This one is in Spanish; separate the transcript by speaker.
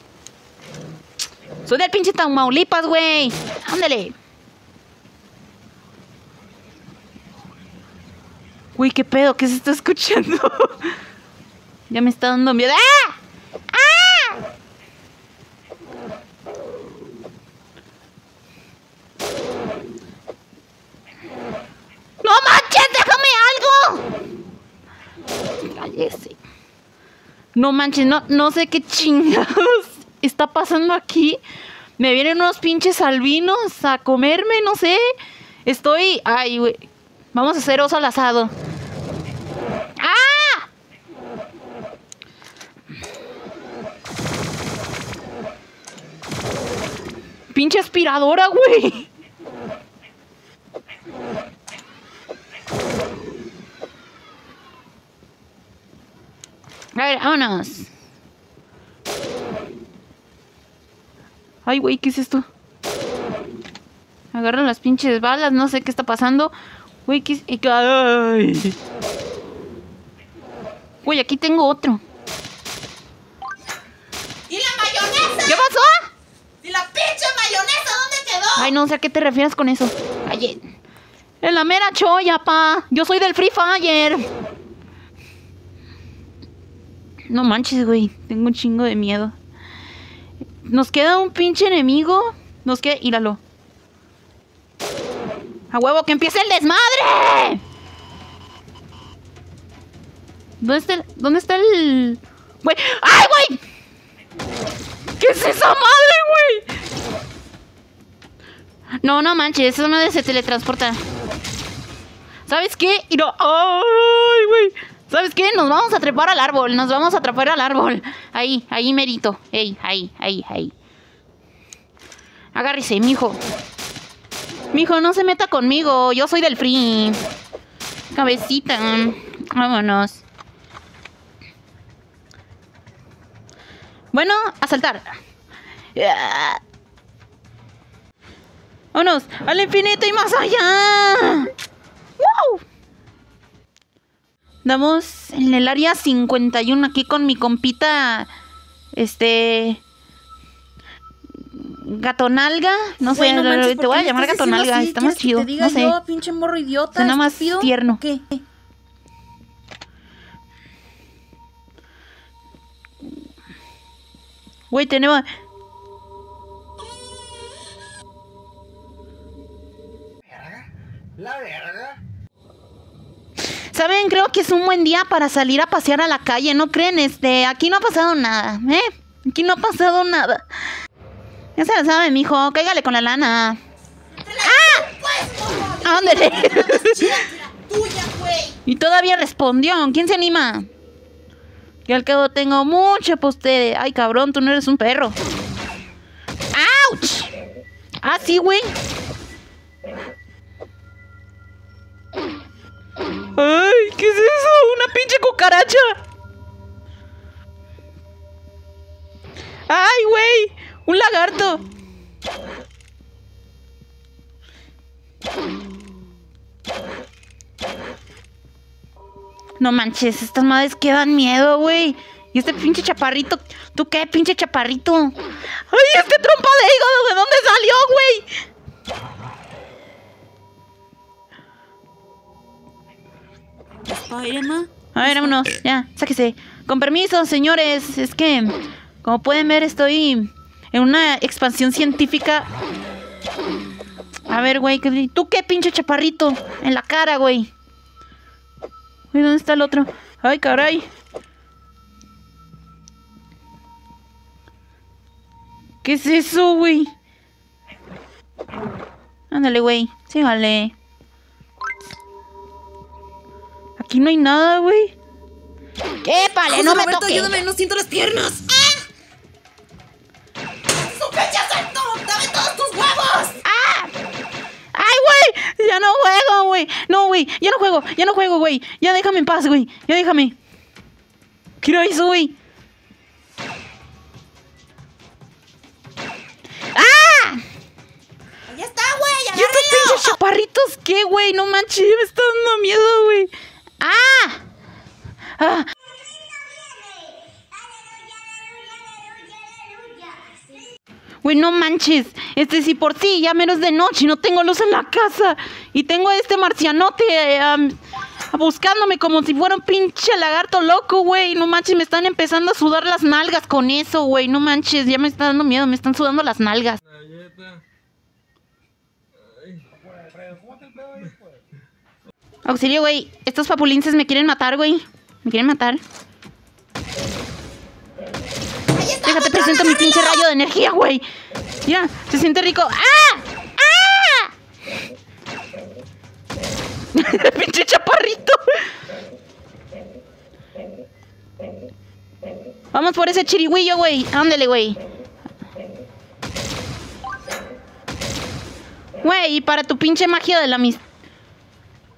Speaker 1: Soy del pinche Tamaulipas, güey. Ándale. Uy, qué pedo, ¿qué se está escuchando? ya me está dando miedo. ¡Ah! ¡No manches! ¡Déjame algo! Cállese. No manches, no, no sé qué chingados está pasando aquí. Me vienen unos pinches albinos a comerme, no sé. Estoy. Ay, güey. Vamos a hacer oso al asado. ¡Ah! Pinche aspiradora, güey. Vámonos. Ay, güey, ¿qué es esto? Agarran las pinches balas, no sé qué está pasando. Güey, ¿qué es? Ay. Güey, aquí tengo otro.
Speaker 2: ¿Y la mayonesa?
Speaker 1: ¿Qué pasó?
Speaker 2: ¿Y la pinche mayonesa dónde quedó?
Speaker 1: Ay, no sé a qué te refieres con eso. Ay, en la mera choya, pa. Yo soy del Free Fire. No manches, güey. Tengo un chingo de miedo. Nos queda un pinche enemigo. Nos queda. Íralo. ¡A huevo que empiece el desmadre! ¿Dónde está el. ¿Dónde está el. Güey? ¡Ay, güey! ¿Qué es esa madre, güey? No, no manches, esa madre se teletransporta. ¿Sabes qué? Y no. ¡Ay, güey! ¿Sabes qué? Nos vamos a trepar al árbol. Nos vamos a trepar al árbol. Ahí, ahí merito. Ey, ahí, ahí, ahí. Agárrese, mijo. Mijo, no se meta conmigo. Yo soy del free. Cabecita. Vámonos. Bueno, a saltar. Vámonos al infinito y más allá. ¡Wow! Damos en el área 51 aquí con mi compita. Este. Gatonalga. No sé,
Speaker 2: manches,
Speaker 1: te
Speaker 2: ¿por
Speaker 1: voy a llamar Gatonalga.
Speaker 2: así?
Speaker 1: Está más
Speaker 2: ¿Quieres que
Speaker 1: chido.
Speaker 2: te diga
Speaker 1: No sé.
Speaker 2: yo, pinche morro idiota,
Speaker 1: Suena más
Speaker 2: estúpido?
Speaker 1: tierno.
Speaker 2: ¿Qué?
Speaker 1: Güey, tenemos.
Speaker 3: La verga.
Speaker 1: ¿Saben? Creo que es un buen día para salir a pasear a la calle, ¿no creen? Este, aquí no ha pasado nada, ¿eh? Aquí no ha pasado nada. Ya se la sabe, mijo. Cáigale con la lana. ¡Ah!
Speaker 2: Tuya, güey.
Speaker 1: y todavía respondió. ¿Quién se anima? Yo al cabo tengo mucho pa' ustedes. Ay, cabrón, tú no eres un perro. ¡Auch! Ah, sí, güey. Cucaracha. Ay, güey. Un lagarto. No manches, estas madres que dan miedo, güey. Y este pinche chaparrito. ¿Tú qué, pinche chaparrito? ¡Ay, este trompa de hígado! ¿De dónde salió, güey?
Speaker 2: Spiderman.
Speaker 1: A ver, vámonos. Ya, sáquese. Con permiso, señores. Es que, como pueden ver, estoy en una expansión científica. A ver, güey. ¿qué- ¿Tú qué, pinche chaparrito? En la cara, güey. Uy, ¿dónde está el otro? Ay, caray. ¿Qué es eso, güey? Ándale, güey. Sí, vale. Aquí no hay nada, güey. ¿Qué, pale? No me
Speaker 2: Roberto,
Speaker 1: toques.
Speaker 2: ayúdame, no siento las piernas. ¡Ah! ¡Su pinche salto! ¡Dame todos tus huevos!
Speaker 1: ¡Ah! ¡Ay, güey! Ya no juego, güey. No, güey. Ya no juego. Ya no juego, güey. Ya déjame en paz, güey. Ya déjame. ¿Qué era eso, güey? ¡Ah!
Speaker 2: ¡Ahí está, güey!
Speaker 1: ¿Y estos pinches chaparritos qué, güey? No manches, me está dando miedo, güey. ¡Ah! ¡Ah! Güey, no manches. Este sí por sí, ya menos de noche, no tengo luz en la casa. Y tengo a este marcianote eh, am, buscándome como si fuera un pinche lagarto loco, güey. No manches, me están empezando a sudar las nalgas con eso, güey. No manches, ya me está dando miedo, me están sudando las nalgas. Auxilio, güey. Estos papulinces me quieren matar, güey. Me quieren matar. Déjate presento mi pinche rayo de energía, güey. Mira, se siente rico. ¡Ah! ¡Ah! pinche chaparrito. Vamos por ese chirigüillo, güey. Ándale, güey. Güey, para tu pinche magia de la mis...